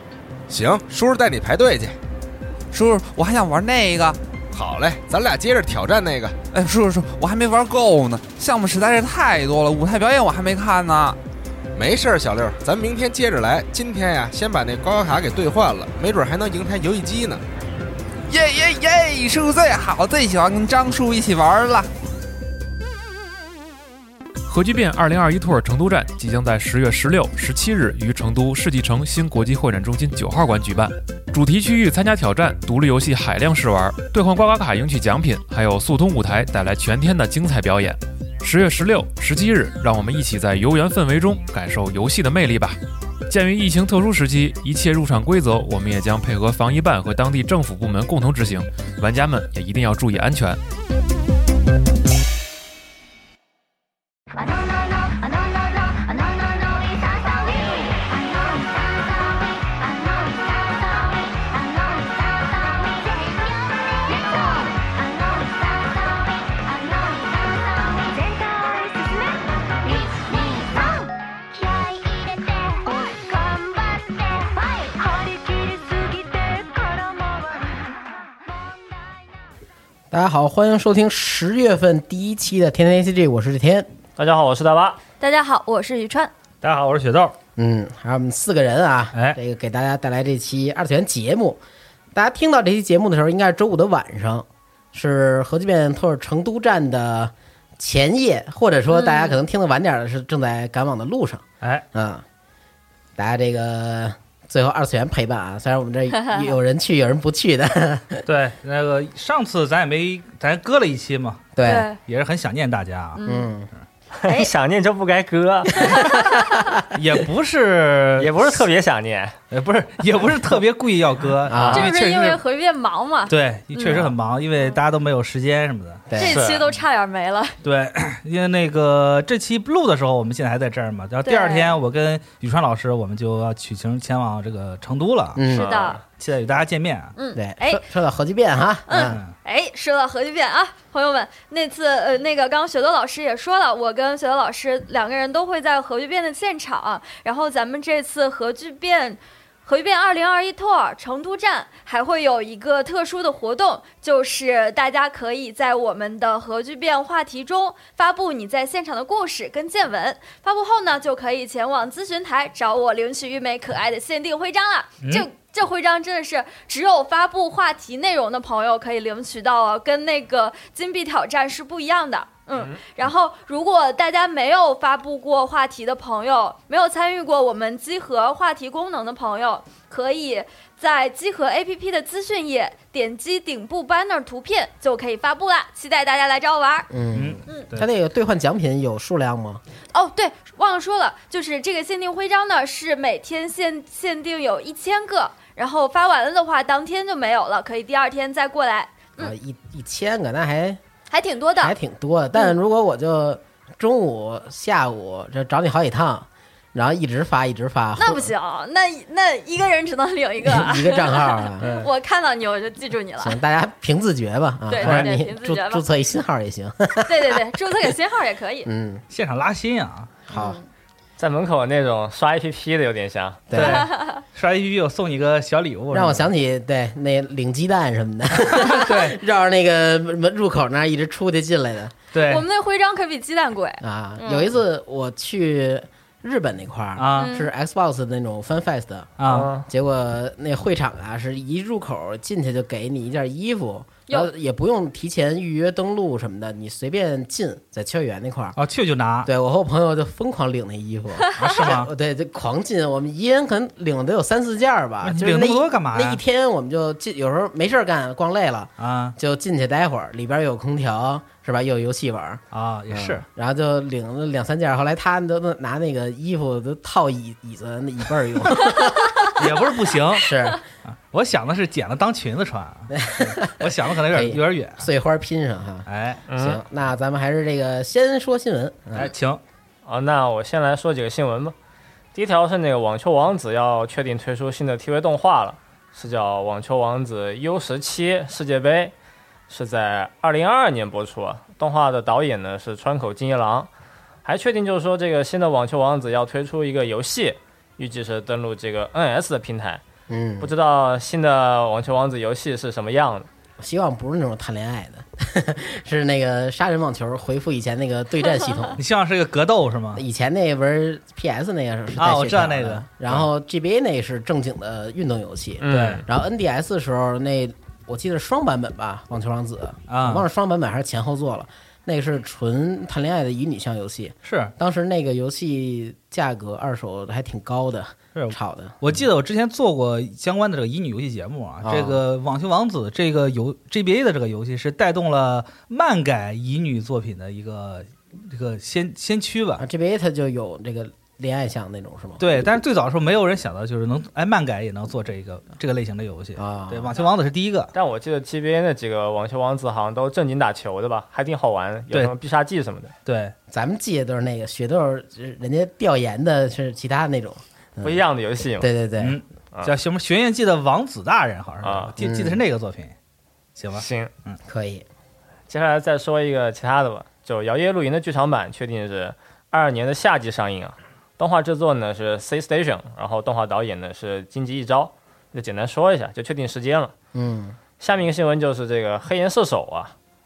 行，叔叔带你排队去。叔叔，我还想玩那个。好嘞，咱俩接着挑战那个。哎，叔叔，叔，我还没玩够呢，项目实在是太多了，舞台表演我还没看呢。没事儿，小六，咱明天接着来。今天呀，先把那高考卡给兑换了，没准还能赢台游戏机呢。耶耶耶！叔叔最好，最喜欢跟张叔一起玩了。核聚变二零二一兔儿成都站即将在十月十六、十七日于成都世纪城新国际会展中心九号馆举办。主题区域参加挑战，独立游戏海量试玩，兑换刮刮卡赢取奖品，还有速通舞台带来全天的精彩表演。十月十六、十七日，让我们一起在游园氛围中感受游戏的魅力吧。鉴于疫情特殊时期，一切入场规则我们也将配合防疫办和当地政府部门共同执行，玩家们也一定要注意安全。あのののあのののあのののいささみあのいささみあのいささみあのいささみ全力でレッツゴーあのいささみあのいささみ全体進め123気合い入れて頑張って張り切りすぎてからも大家好，欢迎收听十月份第一期的天天 ACG，我是志天。大家好，我是大巴。大家好，我是宇川。大家好，我是雪豆。嗯，还有我们四个人啊，哎这个给大家带来这期二次元节目。大家听到这期节目的时候，应该是周五的晚上，是核聚变特成都站的前夜，或者说大家可能听的晚点儿的是正在赶往的路上哎，啊、大家这个最后二次元陪伴啊，虽然我们这有人去，有人不去的，对，那个上次咱也没，咱搁了一期嘛，对，也是很想念大家啊，嗯，哎，想念就不该 割，也不是， 也不是特别想念。呃，不是，也不是特别故意要搁啊因为这不确是实因为是，核聚变忙嘛？对，确实很忙，因为大家都没有时间什么的。对这期都差点没了。对， 因为那个这期录的时候，我们现在还在这儿嘛，然后第对二天我跟宇川老师，我们就要取经前往这个成都了，嗯是的啊，期待与大家见面啊。嗯，对，哎说说到核聚变哈，嗯嗯，哎，说到核聚变啊，朋友们，那次呃，那个刚刚雪豆老师也说了，我跟雪豆老师两个人都会在核聚变的现场。然后咱们这次核聚变，核聚变二零二一 tour 成都站还会有一个特殊的活动，就是大家可以在我们的核聚变话题中发布你在现场的故事跟见闻。发布后呢，就可以前往咨询台找我领取玉美可爱的限定徽章啦。这这徽章真的是只有发布话题内容的朋友可以领取到啊，跟那个金币挑战是不一样的。嗯，然后如果大家没有发布过话题的朋友，没有参与过我们集合话题功能的朋友，可以在集合 APP 的资讯页点击顶部 banner 图片就可以发布啦。期待大家来找我玩儿。嗯，嗯，它对，那个兑换奖品有数量吗？哦，对，忘了说了，就是这个限定徽章呢，是每天限限定有一千个，然后发完了的话，当天就没有了，可以第二天再过来，啊，一一千个，那还还挺多嗯的。还挺多的。但如果我就中午、下午这找你好几趟，然后一直发一直发，那不行，那那一个人只能领 一个。一一个账号 啊。我看到你，我就记住你了。行，大家凭自觉吧啊，对或者对你凭自注觉吧注册一新号也行。对对 对，注册给新号也可以。嗯，现场拉新啊， 好，嗯在门口那种刷 APP 的有点像，对，刷 APP 又送你个小礼物，让我是吧想起对那领鸡蛋什么的， 对绕着那个门入口那儿一直出去进来的对我们那徽章可比鸡蛋贵。啊。有一次我去日本那块儿，啊嗯是 Xbox 的那种 Fan Fest，啊，结果那会场啊，是一入口进去就给你一件衣服，哟然后也不用提前预约登录什么的，你随便进，在秋叶原那块儿。哦，去就拿，对我和我朋友就疯狂领那衣服， 啊是吗？ 对，就狂进，我们一人可能领了得有三四件儿吧。那你就是领那那么一多干嘛呀那一天我们就进，有时候没事儿干，逛累了啊就进去待会儿，里边儿有空调是吧？又有游戏玩儿，啊，也是嗯，然后就领了两三件儿，后来他都拿那个衣服都套椅椅子那椅背儿用， 也不是不行。是我想的是剪了当裙子 穿啊，我想的可能有可点以有点远。碎花拼上哈。哎嗯行，那咱们还是这个先说新闻。嗯哎，请哦，那我先来说几个新闻吧。第一条是那个《网球王子》要确定推出新的 TV 动画了，是叫《网球王子 U 十七世界杯》，是在二零二二年播出啊。动画的导演呢是川口金一郎，还确定就是说这个新的《网球王子》要推出一个游戏，预计是登陆这个 NS 的平台。嗯不，知道新的网球王子游戏是什么样的？希望不是那种谈恋爱的， 是那个杀人网球回复以前那个对战 。系统你希望是个格斗是吗？以前那不是 PS 那个是带啊我血知道条那的个然后 GBA 那是正经的运动游戏，嗯，然后 NDS 的时候那我记得是双版本吧，《网球王子》啊我忘了双版本还是前后作了，那个是纯谈恋爱的乙女向游戏，是当时那个游戏价格二手还挺高的，是，炒的。我记得我之前做过相关的这个乙女游戏节目啊，啊这个《网球王子》这个游 GBA 的这个游戏是带动了漫改乙女作品的一个这个先先驱吧啊。，GBA 它就有这个恋爱向那种是吗？对，但是最早的时候没有人想到，就是能哎漫改也能做这个这个类型的游戏。啊，对，《网球王子》是第一个，但我记得 GBA 的几个网球王子好像都正经打球的吧，还挺好玩，有对什么必杀技什么的。对，咱们记的都是那个雪豆儿，就是人家调研的是其他那种。不一样的游戏嘛。对对对，嗯叫什么《学院记的王子大人》，好像是啊我记嗯记得是那个作品，行吧？行，可以。接下来再说一个其他的吧，就《摇曳露营》的剧场版确定是二二年的夏季上映啊。动画制作呢是 C Station，然后动画导演呢是金吉一昭。就简单说一下，就确定时间了。嗯，下面一个新闻就是这个《黑岩射手》啊，